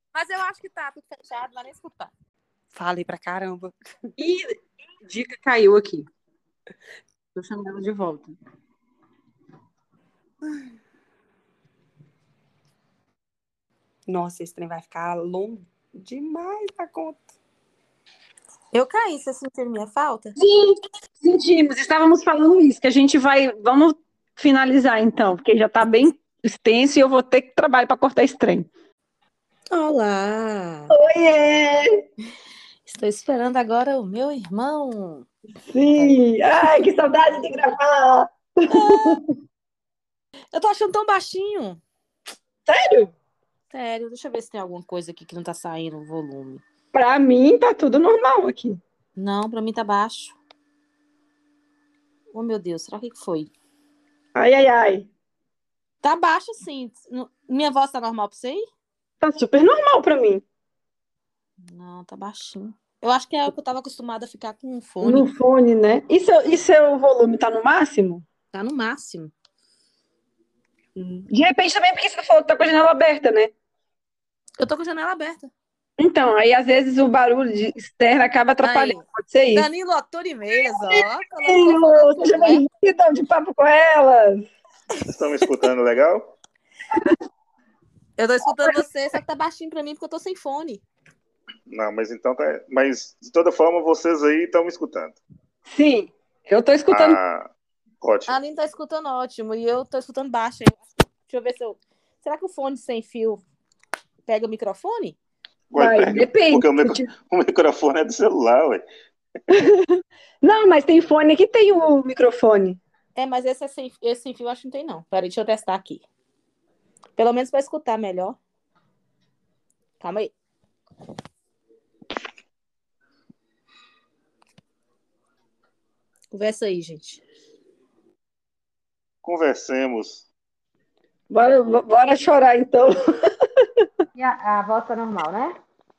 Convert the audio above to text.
Mas eu acho que tá tudo fechado, vai nem escutar. Falei pra caramba. E dica caiu aqui. Tô chamando ela de volta. Nossa, esse trem vai ficar longo demais da conta. Eu caí, vocês sentiram minha falta? Sentimos, estávamos falando isso, que a gente vai. Vamos finalizar então, porque já tá bem extenso e eu vou ter que trabalhar para cortar esse trem. Olá! É, Estou esperando agora o meu irmão. Sim! Ai, que saudade de gravar! Eu tô achando tão baixinho. Sério? Sério, deixa eu ver se tem alguma coisa aqui que não tá saindo o volume. Pra mim tá tudo normal aqui. Não, pra mim tá baixo. Oh, meu Deus, será que foi? Ai, ai, ai. Tá baixo, sim. N- Minha voz tá normal pra você aí? Tá super normal pra mim. Não, tá baixinho. Eu acho que é o que eu tava acostumada a ficar com um fone. No fone, né? E seu, e seu volume tá no máximo? Tá no máximo. De repente também, porque você falou que tá com a janela aberta, né? Eu tô com a janela aberta. Então, aí às vezes o barulho de externo acaba atrapalhando, pode ser isso. Danilo Otorimeza, ó. Danilo, seja né? bem-vindo de papo com elas. Vocês estão me escutando legal? Eu tô escutando você, só que tá baixinho pra mim porque eu tô sem fone. Não, mas então tá. Mas de toda forma, vocês aí estão me escutando. Sim, eu tô escutando. Ah, ótimo. A Aline tá escutando ótimo e eu tô escutando baixo. Deixa eu ver se eu. Será que o fone sem fio pega o microfone? Ué, Vai, depende. porque o micro- O microfone é do celular, ué. Não, mas tem fone que tem o microfone. É, mas esse, é sem, esse sem fio eu acho que não tem, não. Peraí, deixa eu testar aqui. Pelo menos pra escutar melhor. Calma aí. Conversa aí, gente. Conversemos. Bora, bora chorar então. E a, a voz tá normal, né?